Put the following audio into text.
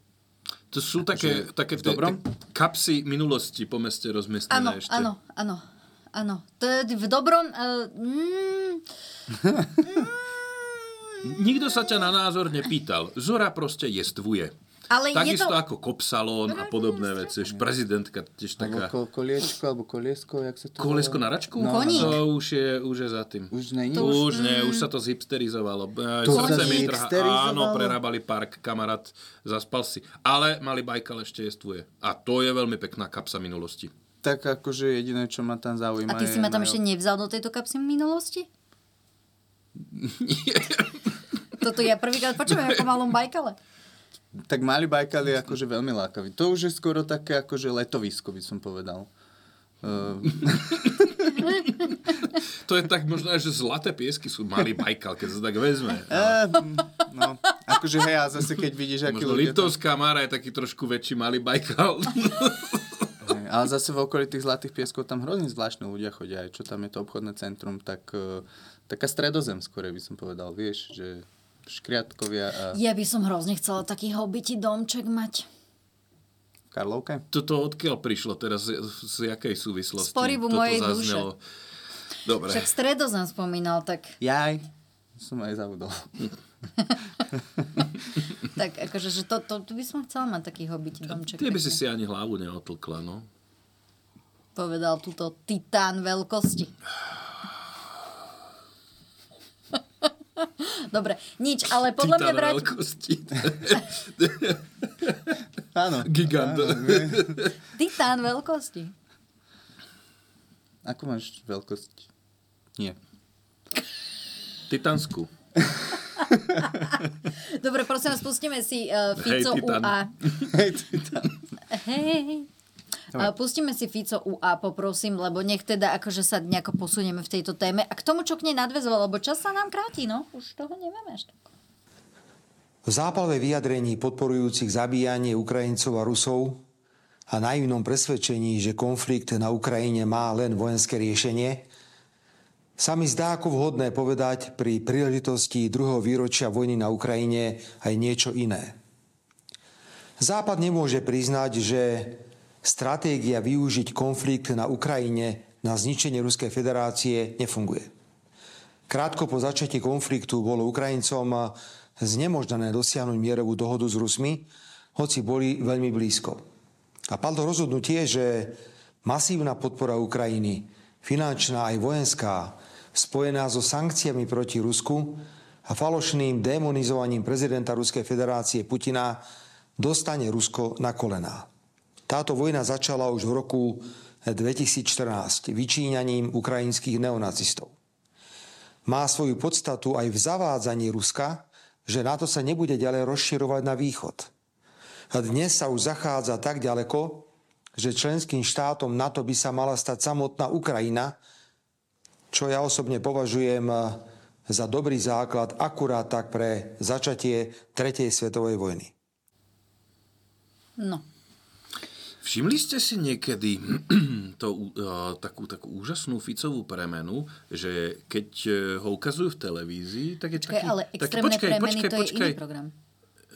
To sú také, také v tie- dobrom? tie kapsy minulosti po meste Áno, rozmiestnené No, ešte. áno, áno, áno. To je v dobrom... Uh, mm, Nikto sa ťa na názor nepýtal. Zora proste jestvuje. ale je Takisto to... Mhm, ako Kopsalón a podobné veci. Ež prezidentka tiež Alebo taká... ko- koliečko, alebo koliesko, jak sa to... Kolesko na račku? No. Koník. To už je, už je za tým. Už není. To už, nie, už sa to zhipsterizovalo. Aj, To srdce sa mi trhá. zhipsterizovalo? Áno, prerábali park, kamarát, zaspal si. Ale malý Bajkal ešte jestvuje. A to je veľmi pekná kapsa minulosti. Tak akože jediné, čo ma tam zaujíma... A ty si je ma tam na- ešte nevzal do tejto kapsy minulosti? Toto ja prvýkrát počujem ako malom bajkale. Tak Mali Bajkal je akože veľmi lákavý. To už je skoro také akože letovisko, by som povedal. Uh, To je tak možno, aj, že zlaté piesky sú malý Bajkal, keď sa tak vezme. no, akože hej, a zase keď vidíš, aký Možno ľudia... tam- Liptovská Mara je taký trošku väčší malý Bajkal. Hej, Ale zase v okolí tých Zlatých pieskov tam hrozne zvláštne ľudia chodia. Aj čo tam je to obchodné centrum, tak uh, taká stredozem skôr by som povedal. Vieš, že škriatkovia a Ja by som hrozne chcela taký hobití domček mať. Karlovka. Toto odkiaľ prišlo teraz? Z, z jakej Z súvislosti? porivu toto mojej zaznelo? Dobre. Však stredo som spomínal, tak, Jaj, som aj zabudol. tak akože, že to, to, to by som chcela mať taký hobití domček. Ty by pekný. si si ani hlavu neotlkla, no. Povedal túto titán veľkosti. Dobre, nič, ale podľa mňa Titán vráť... veľkosti. Áno. Gigant. Titán veľkosti. Ako máš veľkosť? Nie. Titansku. Dobre, prosím vás, pustíme si uh, Hej, Fico Titan. UA. Hej, ty tam. Hej. A pustíme si Fico UA, poprosím, lebo nech teda akože sa nejako posunieme v tejto téme. A k tomu, čo k nej nadväzoval, lebo čas sa nám kráti, no. Už toho nemáme až tak. V zápalve vyjadrení podporujúcich zabíjanie Ukrajincov a Rusov a naivnom presvedčení, že konflikt na Ukrajine má len vojenské riešenie, sa mi zdá ako vhodné povedať pri príležitosti druhého výročia vojny na Ukrajine aj niečo iné. Západ nemôže priznať, že stratégia využiť konflikt na Ukrajine na zničenie Ruskej federácie nefunguje. Krátko po začatí konfliktu bolo Ukrajincom znemožnené dosiahnuť mierovú dohodu s Rusmi, hoci boli veľmi blízko. A padlo rozhodnutie, že masívna podpora Ukrajiny, finančná aj vojenská, spojená so sankciami proti Rusku a falošným demonizovaním prezidenta Ruskej federácie Putina dostane Rusko na kolená. Táto vojna začala už v roku 2014 vyčíňaním ukrajinských neonacistov. Má svoju podstatu aj v zavádzaní Ruska, že NATO sa nebude ďalej rozširovať na východ. A dnes sa už zachádza tak ďaleko, že členským štátom NATO by sa mala stať samotná Ukrajina, čo ja osobne považujem eh, za dobrý základ akurát tak pre začatie Tretej svetovej vojny. No, Všimli ste si niekedy to, uh, takú, takú úžasnú Ficovú premenu, že keď uh, ho ukazujú v televízii, tak je počkaj, taký... ale taký, extrémne premeny to je iný program.